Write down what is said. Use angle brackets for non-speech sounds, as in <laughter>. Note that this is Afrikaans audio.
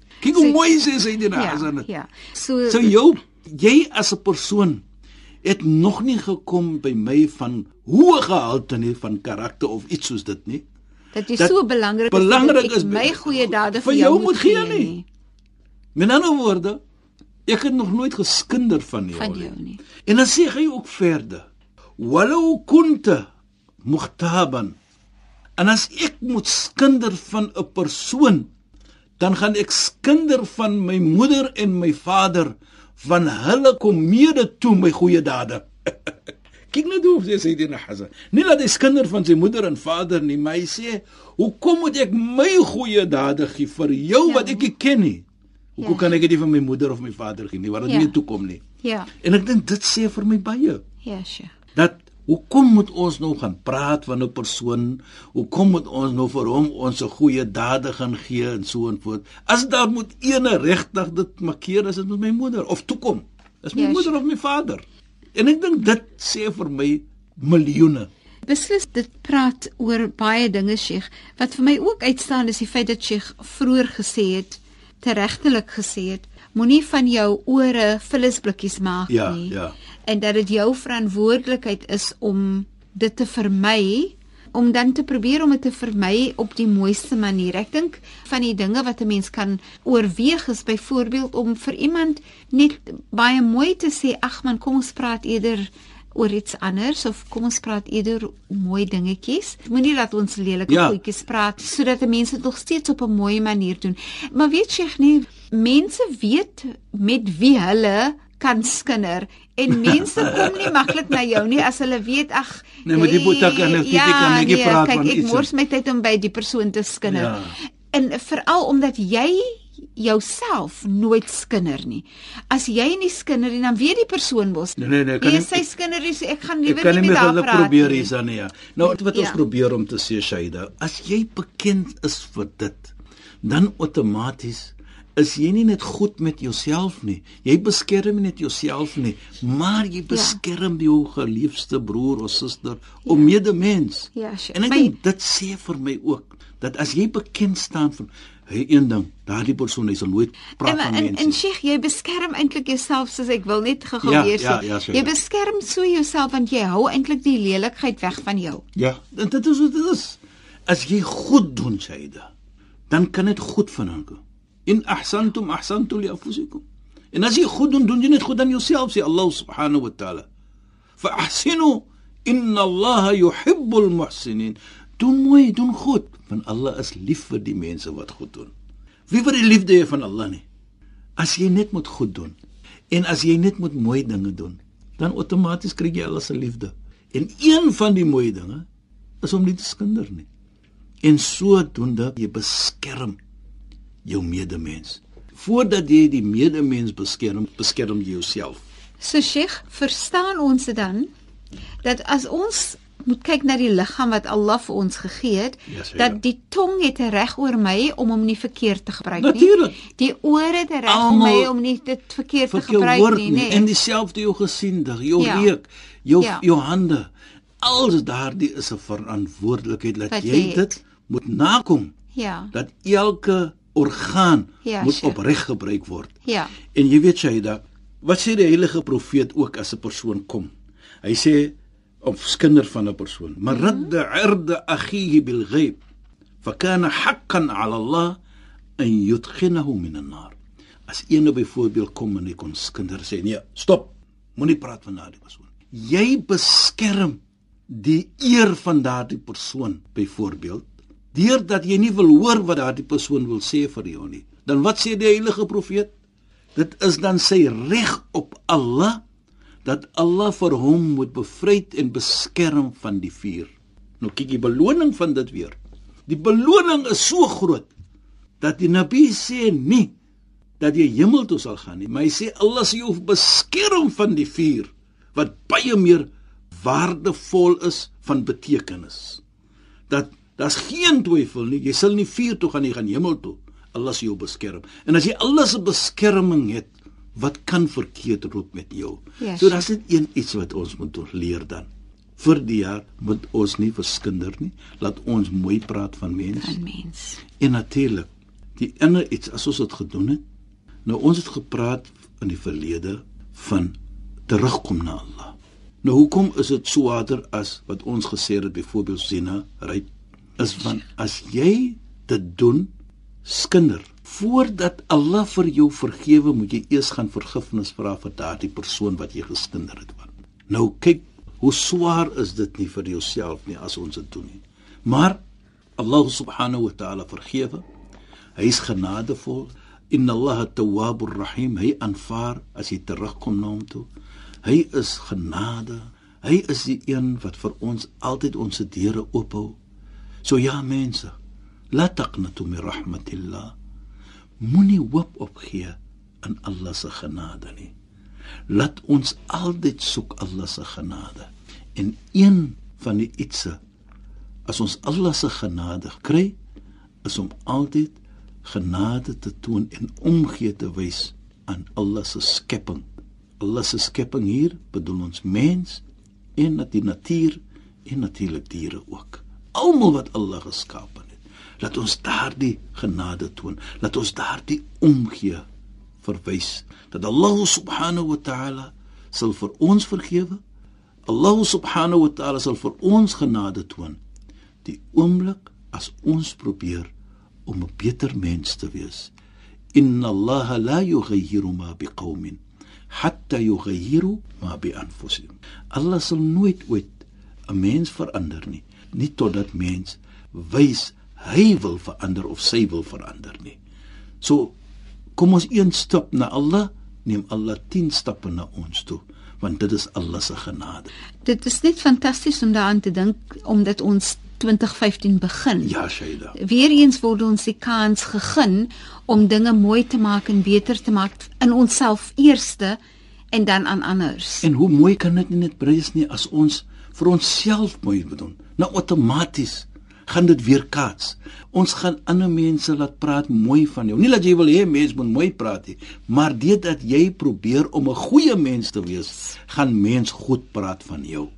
Kyk hoe So- mooi sê sy dit Ja. nou. Ja. So So jou jy as 'n persoon het nog nie gekom by my van hoë gehalte nie van karakter of iets soos dit nie. dat jy dat so belangrik belangrik is dat is my goeie dade vir vir jou jou moet gee nie. Met ander woorde, ek het nog nooit geskinder van jou. van nie. jou nie. En dan sê hy ook verder: "Walau kunta muhtaban." En as ek moet skinder van 'n persoon, dan gaan ek skinder van my moeder en my vader, van hulle kom mede toe my goeie dade. <laughs> Kyk net hoe sê sy dit na Hasan. Nie dat hy skinder van sy moeder en vader nie, maar hy sê, "Hoekom moet ek my goeie dade gee vir jou Ja. wat ek nie ken nie? Hoekom Ja. kan ek dit van my moeder of my vader gee nie, wat dit Ja. nie toekom nie?" Ja. En ek dink dit sê vir my baie Ja, Sheikh. dat hoekom moet ons nou gaan praat van 'n persoon? Hoekom moet ons nou vir hom ons goeie dade gaan gee en so en voort? As daar moet ene regtig dit markeer as dit met my moeder of toekom. Is my Ja, moeder of my vader? En ek dink dit sê vir my miljoene. Beslis dit praat oor baie dinge Sheikh. Wat vir my ook uitstaan is die feit dat Sheikh vroeër gesê het, teregtelik gesê het, moenie van jou ore vullisblikkies maak Ja, nie. ja. En dat dit jou verantwoordelikheid is om dit te vermy om dan te probeer om dit te vermy op die mooiste manier. Ek dink van die dinge wat 'n mens kan oorweeg is byvoorbeeld om vir iemand net baie mooi te sê, "Ag man, kom ons praat eerder oor iets anders of kom ons praat eerder mooi dingetjies. Moenie dat ons lelike Ja. goedjies praat sodat mense dit nog steeds op 'n mooi manier doen. Maar weet jy nie, mense weet met wie hulle kan skinder en mense kom nie maklik na jou nie as hulle weet ag Nee, maar die boeta kan net- die kan netjie praat kyk, van ek iets. mors my tyd om by die persoon te skinder. Ja. En veral omdat jy jouself nooit skinder nie. As jy nie skinder nie, dan weet die persoon mos. Nee, nee, nee, kan nee, nie- sy skinder nie, so ek gaan Ek liewer kan nie nie met haar praat probeer nie. hier dan ja. Nou wat ons Ja. probeer om te sê Shaida, as jy bekend is vir dit, dan outomaties is jy nie net goed met jouself nie. Jy beskerm net jouself nie, maar jy beskerm jou geliefde broer of suster of medemens. Ja, sure. En ek dink dit sê vir my ook dat as jy bekend staan van hy een ding, daardie persoon hy sal nooit praat En, van en, mense. en Sheikh, jy beskerm eintlik jouself soos ek wil net gou-gou Ja, weer ja, sê. ja, Sheikh. jy beskerm so jouself want jy hou eintlik die lelikheid weg van jou. Ja, en dit is wat dit is. As jy goed doen, Shaida, dan kan dit goed vanaand kom. In ahsantum ahsantu li anfusikum. En as jy goed doen, doen jy net goed aan jouself, sê Allah subhanahu wa ta'ala. Fa ahsinu inna Allah yuhibbul muhsinin. Doen mooi, doen goed, want Allah is lief vir die mense wat goed doen. Wie wil die liefde hê van Allah nie? As jy net moet goed doen en as jy net moet mooi dinge doen, dan outomaties kry jy Allah se liefde. En een van die mooi dinge is om nie te skinder nie. En sodoende jy beskerm jou medemens. Voordat jy die medemens beskerm, beskerm jy jouself. So Sheikh, verstaan ons dit dan dat as ons moet kyk na die liggaam wat Allah vir ons gegee het, Ja, seker. dat die tong het 'n reg oor my om hom nie verkeerd te gebruik nie. Natuurlijk. Die ore het 'n reg Almal my om nie dit verkeerd te gebruik woord nie, nee. en dieselfde jou gesinder, jou Ja. reuk, jou Ja. jou hande. Alles daardie is 'n verantwoordelikheid dat Wat jy jy dit moet nakom Ja. dat elke orgaan Ja, moet opreg gebruik word. Ja. En jy weet Shaida, wat sê die heilige profeet ook as 'n persoon kom? Hy sê of skinder van 'n persoon, "Man radda 'irda akhihi bil ghaib, fa kana haqqan 'ala Allah an yudkhinahu min an-nar." As een byvoorbeeld kom en hy kon skinder sê, "Nee, stop. Moenie praat van daardie persoon." Jy beskerm die eer van daardie persoon byvoorbeeld deurdat jy nie wil hoor wat daardie persoon wil sê vir jou nie. Dan wat sê die heilige profeet? Dit is dan sy reg op Allah dat Allah vir hom moet bevryd en beskerm van die vuur. Nou kyk die beloning van dit weer. Die beloning is so groot dat die Nabi sê nie dat jy hemel toe sal gaan nie, maar hy sê Allah sal jou beskerm van die vuur wat baie meer waardevol is van betekenis. Dat daar's geen twyfel nie, jy sal nie vuur toe gaan nie, gaan hemel toe. Allah sal jou beskerm. En as jy Allah se beskerming het, wat kan verkeerd loop met jou? Ja, so daar's net een iets wat ons moet leer dan. Vir die jaar moet ons nie verskinder nie. Laat ons mooi praat van mense. 'n Mens. En natuurlik, die ander iets as ons dit gedoen het. Nou ons het gepraat in die verlede van terugkom na Allah. Nou hoekom is dit so harder as wat ons gesê het byvoorbeeld Zina, ry is van as jy dit doen skinder voordat Allah vir jou vergewe moet jy eers gaan vergifnis vra vir daardie persoon wat jy geskinder het van. Nou kyk hoe swaar is dit nie vir jouself nie as ons dit doen nie. Maar Allah subhanahu wa ta'ala vergewe. Hy is genadevol. Inna Allah tawwabur rahim. Hy aanvaar as jy terugkom na hom toe. Hy is genade. Hy is die een wat vir ons altyd ons deure oophou. So ja mense, la taqnatu min rahmatillah. Moenie hoop opgee in Allah se genade nie. Laat ons altyd soek Allah se genade. En een van die ietsie as ons Allah se genade kry, is om altyd genade te toon en omgee te wys aan Allah se skepping. Allah se skepping hier bedoel ons mens en die natuur en natuurlik diere ook. Almal wat Allah geskaap het. Laat ons daardie genade toon. Laat ons daardie omgee verwys dat Allah subhanahu wa ta'ala sal vir ons vergewe. Allah subhanahu wa ta'ala sal vir ons genade toon. Die oomblik as ons probeer om 'n beter mens te wees. Inna Allah la yughayyiru ma biqaumin hatta yughayyiru ma bi anfusihim. Allah sal nooit ooit 'n mens verander nie, nie totdat mens wys hy wil verander of sy wil verander nie. So kom ons een stap na Allah, neem Allah 10 stappe na ons toe, want dit is Allah se genade. Dit is net fantasties om daaraan te dink omdat ons 2015 begin. Ja, Shaida. Weereens word ons die kans gegee om dinge mooi te maak en beter te maak in onsself eerste en dan aan anders. En hoe mooi kan dit nie net breis nie as ons vir onsself mooi doen. Nou outomaties gaan dit weer kaats. Ons gaan ander mense laat praat mooi van jou. Nie dat jy wil hê mense moet mooi praat nie, maar deurdat jy probeer om 'n goeie mens te wees, gaan mens goed praat van jou.